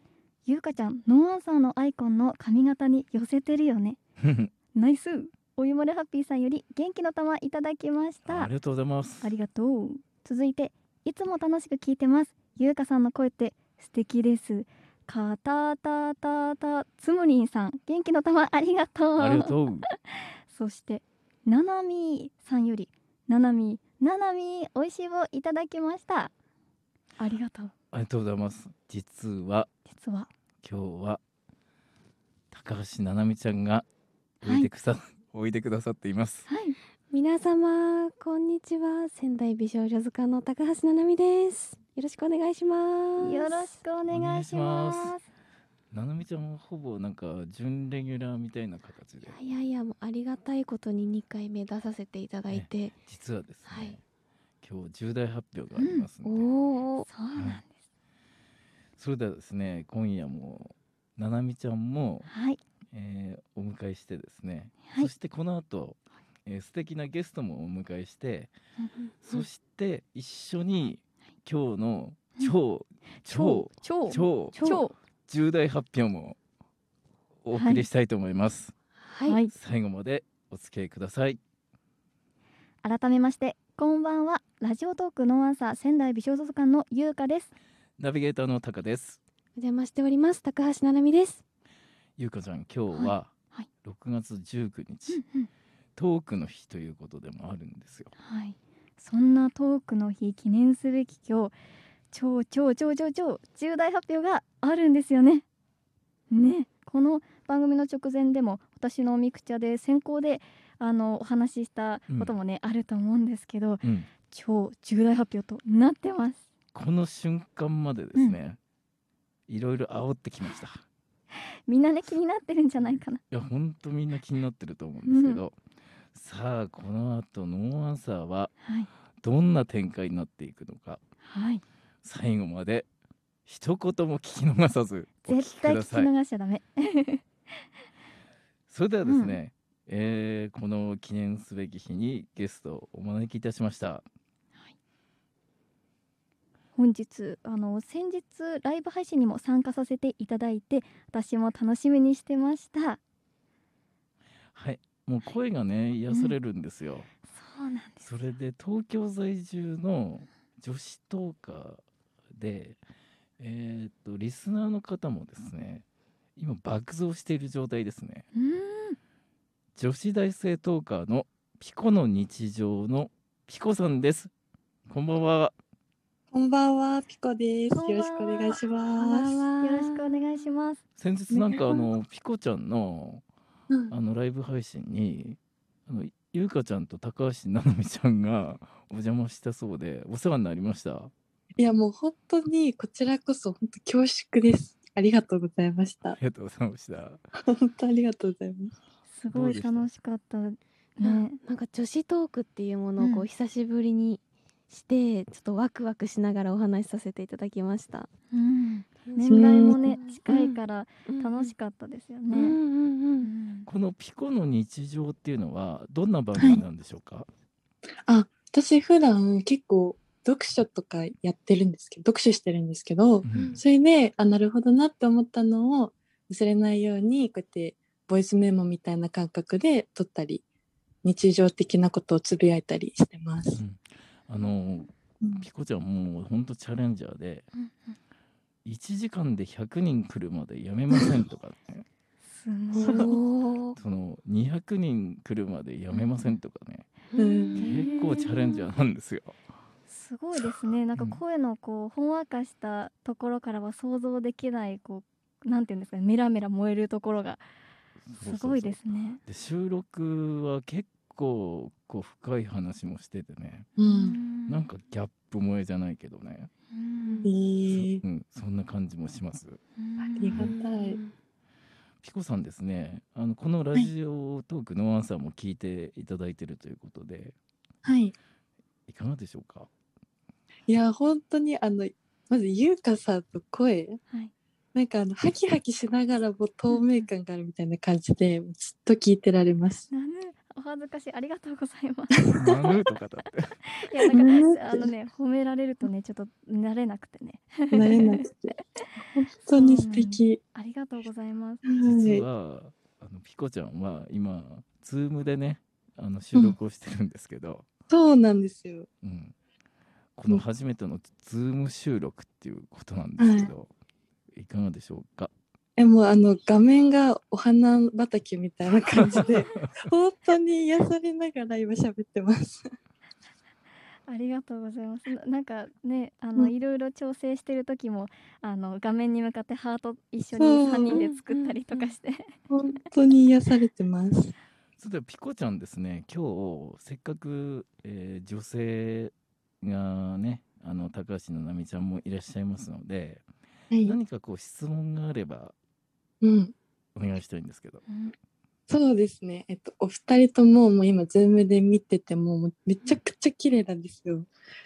ゆうかちゃんノーアンサーのアイコンの髪型に寄せてるよね ナイスお湯漏れハッピーさんより元気の玉いただきましたありがとうございますありがとう続いていつも楽しく聞いてますゆうかさんの声って素敵ですかたたたたつむりんさん元気の玉ありがとうありがとうそしてななみーさんよりななみーななみーおいしい棒いただきましたありがとうありがとうございます実は実は今日は高橋ななみちゃんがおいで くさ、おいでくださっていますはい皆様こんにちは仙台美少女図鑑の高橋ななみですよろしくお願いしますよろしくお願いしますお願いしななみちゃんはほぼなんか準レギュラーみたいな形でいやいやもうありがたいことに2回目出させていただいて、実はですね、はい今日重大発表がありますので、おおそうなんですそれではですね今夜もななみちゃんも、はいえーお迎えしてですね、はいそしてこの後、えー素敵なゲストもお迎えして、そして一緒に今日の超、超超超超重大発表もお送りしたいと思います、はい、はい最後までお付き合いください改めましてこんばんはラジオトークノーアンサー仙台美少女図鑑のゆうかですナビゲーターのタカですお邪魔しております高橋ななみですゆうかちゃん今日ははいはい6月19日、トークの日ということでもあるんですよはいそんなトークの日記念すべき今日超超超超超重大発表があるんですよねねこの番組の直前でも私のミクチャで先行であのお話ししたこともね、あると思うんですけどうん超重大発表となってますこの瞬間までですね、いろいろ煽ってきましたいみんなね気になってるんじゃないかなやほんとみんな気になってると思うんですけど、さあこの後ノーアンサーははいどんな展開になっていくのかはい最後まで一言も聞き逃さずお聞き絶対聞くだきさい逃しちゃダメそれではですね、えーこの記念すべき日にゲストをお招きいたしました本日あの先日ライブ配信にも参加させていただいて私も楽しみにしてましたはいもう声がね癒されるんですよ、そうなんですそれで東京在住の女子トーカーで、えーっとリスナーの方もですね今爆増している状態ですねうーん女子大生トーカーのピコの日常のピコさんですこんばんはこんばんは、ピコです。こよんばんはろしくお願いしこんばます。んはよろしくお願いします。先日なんかあのピコちゃんのうんあのライブ配信にあのゆうかちゃんと高橋ななみちゃんが お邪魔したそうでお世話になりましたいや、もう本当に、こちらこそ本当恐縮です。ありがとうございましあた。りがとうございました本当ありがとうございます。すごどうでいした楽しかったね。なんか女子トークっていうものをうこうん久しぶりにして、ちょっとワクワクしながらお話しさせていただきましたうん、年ん代もね近いから楽しくかったですよね、うんね。うんううんんこのピコの日常っていうのはどんな番組なんでしょうか。あ、私普段結構読書とかやってるんですけど、読書してるんですけど、うんそれで、あ、なるほどなって思ったのを忘れないように、こうやってボイスメモみたいな感覚で撮ったり、日常的なことをつぶやいたりしてます。あのうんピコちゃんもうほんとチャレンジャーでうん1時間で100人来るまでやめませんとか ねすごい。おーその200人来るまでやめませんとかねううん結ん構チャレンジャーなんですよ。すごいですね。なんかうん。声のこうほんわかしたところからは想像できないこうなんていうんですかねメラメラ燃えるところがすごいですすね。で収録は結構こう深い話もしててねう。うんなんかギャップ萌えじゃないけどね、うんえそーうん、そんな感じもします。うんりがたいピコさんですねあのこのラジオトークのアンサーも聞いていただいてるということで、い、はい。かがでしょうかいや本当にあのまず優香さんの声はい。なんかあのハキハキしながらも透明感があるみたいな感じでずっと聞いてられます。なぬお恥ずかしいありがとうございます。 マヌーとかだっていやなんうか あんのね褒められるとねちょっと慣れなくてね慣れなくて。本当に素敵。ありがとうございます実ははあのピコちゃんは今ズームでねあの収録をしてるんですけど、いそうなんですよ。うんこの初めてのズーム収録っていうことなんですけど、いかがでしょうかえ、もうあの画面がお花畑みたいな感じ で、本当に癒されながら今喋ってます。ありがとうございますななんかねあの、うんいろいろ調整してる時もあの画面に向かってハート一緒そうに3人で作ったりとかして、本当に癒されてます。それではピコちゃんですね今日せっかく、えー女性がねあの高橋のなみちゃんもいらっしゃいますのではい。何かこう質問があればうん。お願いしたいんですけどそうですね。えっと、お二人とも、もう今、ズームで見てても、もうめちゃくちゃ綺麗なんですよ。